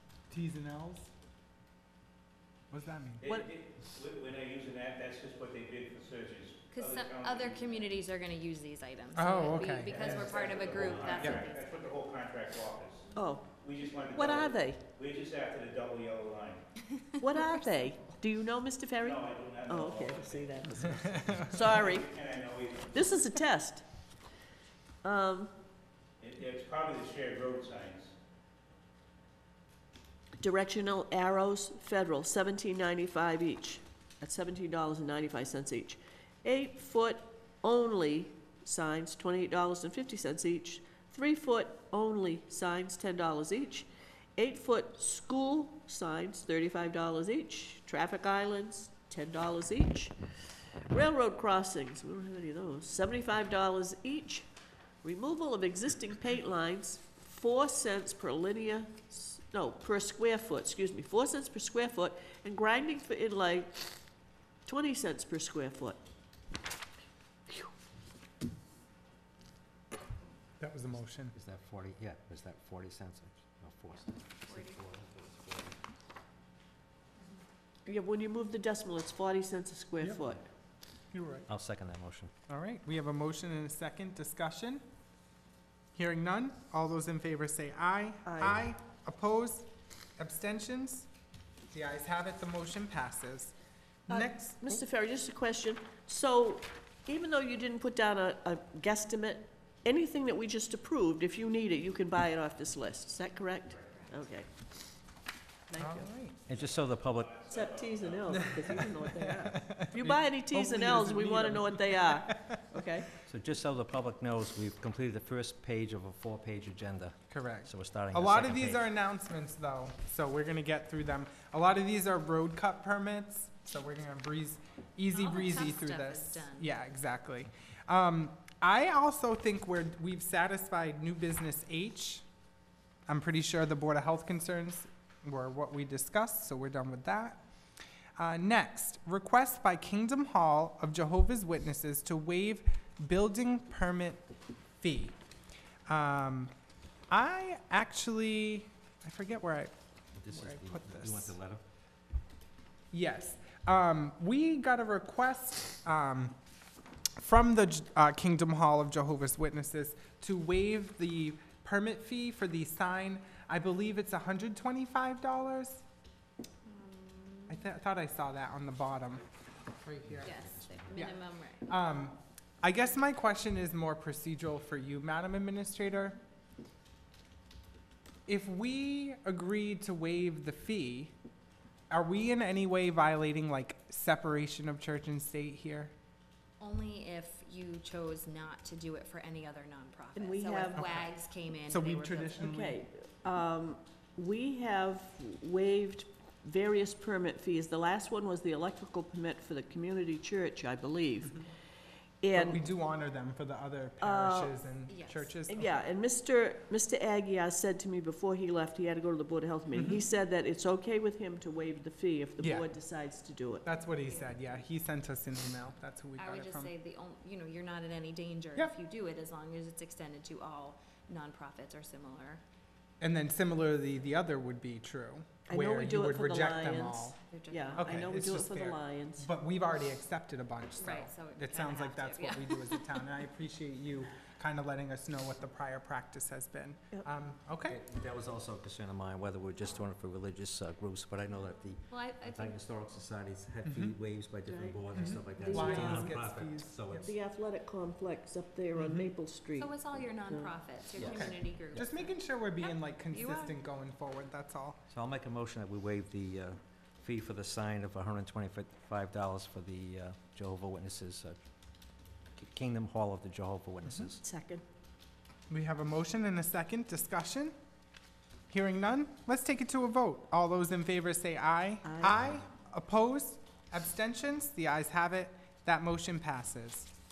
Ts and Ls? What's that mean? It- What- it- When when I use an app, that's just what they did for searches. Because some counties- other communities are gonna use these items. so Oh, we- okay. Because we're part That's what of a the group, whole that's contract- what That's what the whole contract offers. Oh, We just wanted to. what double- are they? We're just after the double yellow line. What are they? Do you know, Mr. Ferry? No, I do not know. Oh, okay, all of see it. that. was- Sorry, And I know it, this is a test. Um, it- it's probably the shared road signs. Directional arrows, federal, seventeen ninety-five each, at seventeen dollars and ninety-five cents each. Eight-foot only signs, twenty-eight dollars and fifty cents each. Three-foot only signs, ten dollars each. Eight-foot school signs, thirty-five dollars each. Traffic islands, ten dollars each. Railroad crossings, we don't have any of those, seventy-five dollars each. Removal of existing paint lines, four cents per linear, s- no, per square foot, excuse me, four cents per square foot, and grinding for inlay, twenty cents per square foot. That was the motion. Is that forty, yeah, is that forty cents, or no, four cents? Is it four? Yeah, when you move the decimal, it's forty cents a square Yep. foot. You're right. I'll second that motion. All right, we have a motion and a second discussion. Hearing none, all those in favor say aye. Aye. Opposed, abstentions? The ayes have it, the motion passes. Uh, Next, Mr. Ferry, just a question, so even though you didn't put down a, a guesstimate, anything that we just approved, if you need it, you can buy it off this list, is that correct? Okay. Thank all you. right. And just so the public, Except Ts and Ls, because you don't know what they are. If you buy any Ts and Hopefully he Ls, doesn't we need want to them. know what they are, okay? so just so the public knows, we've completed the first page of a four-page agenda, Correct. so we're starting A the lot of second these page. are announcements though, so we're gonna get through them. A lot of these are road cut permits, so we're gonna breeze, easy All the breezy tough through this. stuff is done. Yeah, exactly. Um, I also think we're, we've satisfied new business H. I'm pretty sure the Board of Health concerns were what we discussed, so we're done with that. Uh, next, request by Kingdom Hall of Jehovah's Witnesses to waive building permit fee. Um, I actually, I forget where I, This is where I the- put You want the this. letter? yes. Um, we got a request, um, from the J- uh, Kingdom Hall of Jehovah's Witnesses to waive the permit fee for the sign. I believe it's hundred twenty-five dollars. I th- thought I saw that on the bottom, right here. Yes, the Yeah. minimum rate. Um, I guess my question is more procedural for you, Madam Administrator. If we agreed to waive the fee, are we in any way violating like separation of church and state here? Only if you chose not to do it for any other nonprofit. And we So if have- Okay. WAGs came in, So they we were building- traditionally- Okay, um, we have waived various permit fees. The last one was the electrical permit for the community church, I believe. Mm-hmm. But And we do honor them for the other Uh, parishes and Yes. churches? And Yeah, and Mr. Mr. Aguirre said to me before he left, he had to go to the Board of Health meeting. He said that it's okay with him to waive the fee if the Mm-hmm. Yeah. board decides to do it. That's what he said, yeah, he sent us an email, that's who we I got would it just from. say the, on- you know, you're not in any danger Yep. if you do it, as long as it's extended to all nonprofits or similar. And then similarly, the other would be true, I know we where do you it would for the reject them Lions. all. They're just- Yeah, I Okay, know we it's do it just for the fair. Lions. But we've already accepted a bunch, so. Right, so we It kinda sounds like have to, that's what we do as a town, and I appreciate you kind of letting us know what the prior practice has been. Yep. Um, okay, That was also a concern of mine, whether we're just doing it for religious uh, groups, but I know that the Well, I, I Titan think, Historic Society's had fee Mhm. waves by different Right. boards and stuff like that. Mhm. so it's a Lions gets nonprofit, fees, So yep. it's, The athletic complex up there on Mhm. Maple Street. so it's all your nonprofits, your Okay. community groups. just making sure we're being like You are. consistent going forward, that's all. so I'll make a motion that we waive the uh, fee for the sign of hundred and twenty-five dollars for the uh, Jehovah Witnesses, uh, Ki- Kingdom Hall of the Jehovah Witnesses. Second. We have a motion and a second discussion. Hearing none, let's take it to a vote. All those in favor say aye. Aye. Opposed? Abstentions? The ayes have it. That motion passes.